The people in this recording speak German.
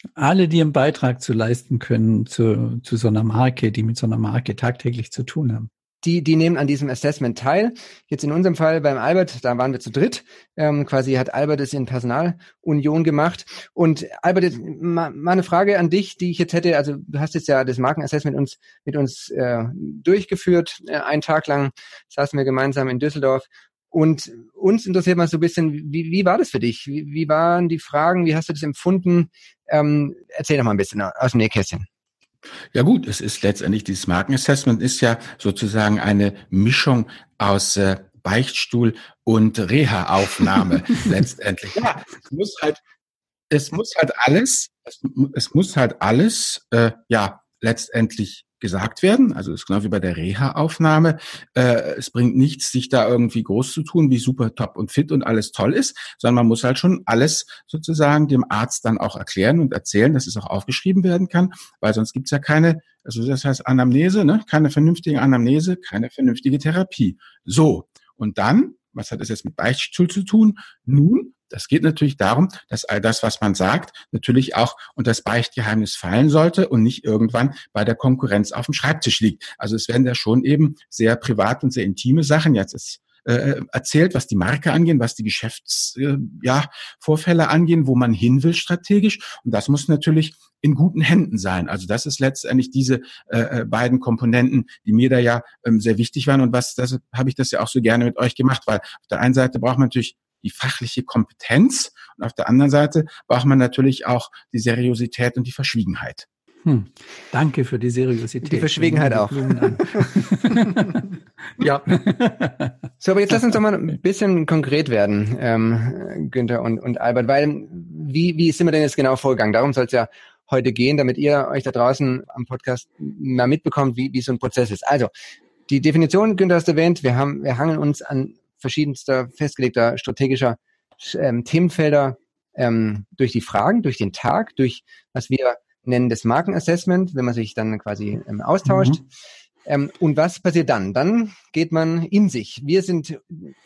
Alle, die einen Beitrag zu leisten können zu, zu so einer Marke, die mit so einer Marke tagtäglich zu tun haben die, die nehmen an diesem Assessment teil. Jetzt in unserem Fall beim Albert, da waren wir zu dritt. Ähm, quasi hat Albert es in Personalunion gemacht. Und Albert, mal, mal eine Frage an dich, die ich jetzt hätte. Also du hast jetzt ja das Markenassessment mit uns, mit uns äh, durchgeführt. Äh, einen Tag lang saßen wir gemeinsam in Düsseldorf. Und uns interessiert mal so ein bisschen, wie, wie war das für dich? Wie, wie waren die Fragen? Wie hast du das empfunden? Ähm, erzähl doch mal ein bisschen aus dem Nähkästchen. Ja gut, es ist letztendlich, dieses Markenassessment ist ja sozusagen eine Mischung aus äh, Beichtstuhl und Reha-Aufnahme letztendlich. Ja, es muss halt, es muss halt alles, es, es muss halt alles, äh, ja, letztendlich gesagt werden. Also ist genau wie bei der Reha-Aufnahme. Äh, es bringt nichts, sich da irgendwie groß zu tun, wie super top und fit und alles toll ist, sondern man muss halt schon alles sozusagen dem Arzt dann auch erklären und erzählen, dass es auch aufgeschrieben werden kann, weil sonst gibt's ja keine, also das heißt Anamnese, ne? keine vernünftige Anamnese, keine vernünftige Therapie. So, und dann, was hat das jetzt mit Beichtstuhl zu tun? Nun, das geht natürlich darum, dass all das, was man sagt, natürlich auch unter das Beichtgeheimnis fallen sollte und nicht irgendwann bei der Konkurrenz auf dem Schreibtisch liegt. Also es werden da schon eben sehr privat und sehr intime Sachen jetzt ist äh, erzählt, was die Marke angehen, was die Geschäftsvorfälle äh, ja, angehen, wo man hin will strategisch. Und das muss natürlich in guten Händen sein. Also das ist letztendlich diese äh, äh beiden Komponenten, die mir da ja ähm, sehr wichtig waren. Und was, das habe ich das ja auch so gerne mit euch gemacht, weil auf der einen Seite braucht man natürlich die fachliche Kompetenz und auf der anderen Seite braucht man natürlich auch die Seriosität und die Verschwiegenheit. Hm. Danke für die Seriosität. Die Verschwiegenheit auch. ja. so, aber jetzt lass uns doch mal ein bisschen konkret werden, ähm, Günther und, und Albert, weil wie, wie sind wir denn jetzt genau vorgegangen? Darum soll es ja heute gehen, damit ihr euch da draußen am Podcast mal mitbekommt, wie, wie so ein Prozess ist. Also, die Definition, Günther hast erwähnt, wir haben, wir hangeln uns an verschiedenster festgelegter strategischer ähm, Themenfelder ähm, durch die Fragen, durch den Tag, durch was wir nennen das Markenassessment, wenn man sich dann quasi ähm, austauscht. Mhm. Ähm, und was passiert dann? Dann geht man in sich. Wir sind